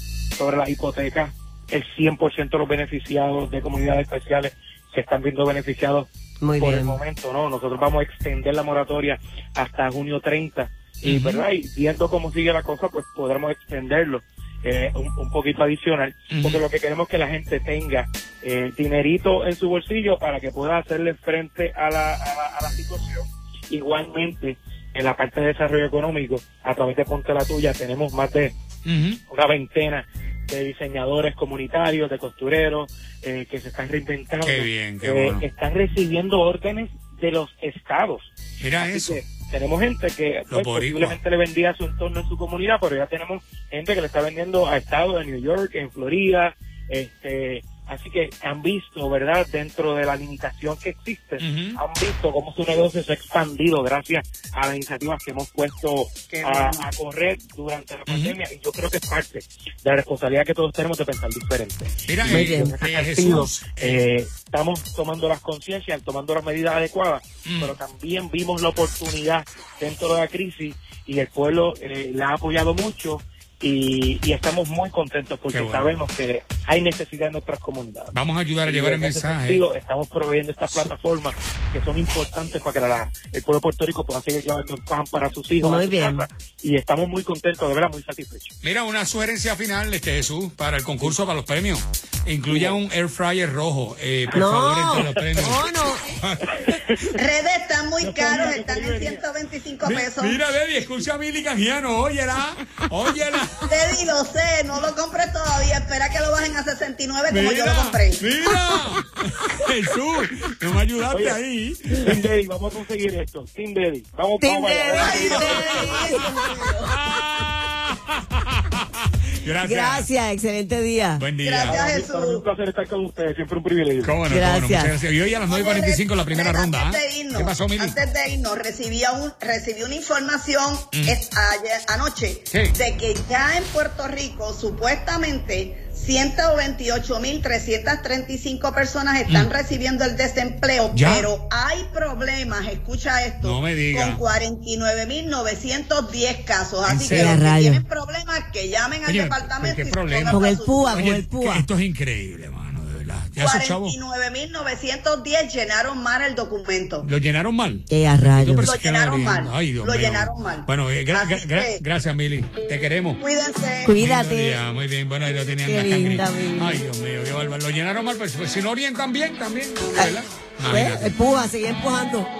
sobre las hipotecas. El 100% de los beneficiados de comunidades especiales se están viendo beneficiados Muy por el bien. momento, ¿no? Nosotros vamos a extender la moratoria hasta junio 30. Y, Ujú. ¿verdad? y viendo cómo sigue la cosa, pues podremos extenderlo eh, un, un poquito adicional, Ujú. porque lo que queremos es que la gente tenga eh, dinerito en su bolsillo para que pueda hacerle frente a la, a la, a la situación. Igualmente, en la parte de desarrollo económico, a través de Ponte la Tuya, tenemos más de Ujú. una veintena de diseñadores comunitarios, de costureros, eh, que se están reinventando. Qué bien, qué Eh, bueno. Están recibiendo órdenes de los estados. Mira Así eso. que tenemos gente que Los pues, boricuas. posiblemente le vendía a su entorno en su comunidad, pero ya tenemos gente que le está vendiendo a estados de New York, en Florida, este, así que han visto, ¿verdad? Dentro de la limitación que existe, Ujú. han visto cómo su negocio se ha expandido gracias a las iniciativas que hemos puesto Qué a, bueno. a correr durante la pandemia y yo creo que es parte de la responsabilidad que todos tenemos de pensar diferente. Mira, Muy eh, bien. eh, Sentido, Jesús. eh, eh, estamos tomando las conciencias, tomando las medidas adecuadas, Mm. pero también vimos la oportunidad dentro de la crisis y el pueblo eh, la ha apoyado mucho y, y estamos muy contentos porque Qué bueno. sabemos que hay necesidad en nuestras comunidades. vamos a ayudar a Y llevar el en ese mensaje. sentido, estamos proveyendo estas plataformas que son importantes para que la- el pueblo de Puerto Rico pueda seguir llevando el pan para sus hijos. Muy a su bien. casa. Y estamos muy contentos, de verdad, muy satisfechos. Mira, una sugerencia final, este Jesús, para el concurso, para los premios. Incluya un air fryer rojo, eh, por favor, No, entre los premios. no, no. Redes están muy caros, una están en porquería. 125 Mi- pesos. Mira, baby, escucha a Mili Canjiano, óyela, óyela. Dedi, lo sé, no lo compres todavía, espera que lo bajen a 69 como yo Mira, lo compré. mira. Jesús, no me ayudaste Oye. ahí. Team Daddy, vamos a conseguir esto. Team Daddy, vamos Team vamos allá. Daddy, Ay, Team Dedi, Dios mío. Gracias. Gracias, excelente día. Buen día. Gracias, Para mí- para mí un placer estar con ustedes, siempre un privilegio. Cómo no, cómo no, Gracias. muchas gracias. Y hoy a las 9.45 la primera Antes ronda. de ¿ah? irnos, ¿Qué pasó, Mili? Antes de irnos, recibí, a un, recibí una información es- ayer- anoche Mm. Sí. de que ya en Puerto Rico supuestamente 128.335 personas están recibiendo el desempleo, Mm. ¿Ya? pero hay problemas, escucha esto, No me diga. con 49.910 casos. ¿En Así que serio? los Rayo. que tienen problemas, que llamen al Oye, departamento ¿qué y se problema? pongan Con para el sus- púa. Oye, el púa. Esto es increíble, mano, de verdad. Ya esos chavos 49.910 llenaron mal el documento. lo llenaron mal. Qué a rayos. Pero es que llenaron habían- mal, lo mío. llenaron mal. Bueno, eh, gra- Así gra- gra- que- gracias, Mili. Te queremos. Cuídense. Lindo Cuídate. día, Muy bien, bueno, ahí lo tenían Qué la sangre. linda, Mili. Ay, Dios mío, qué bárbaro. Lo llenaron mal, pues, pues, si no orientan bien, también, Ay, ¿verdad? ¿ves? Imagínate. Empuja, sigue empujando.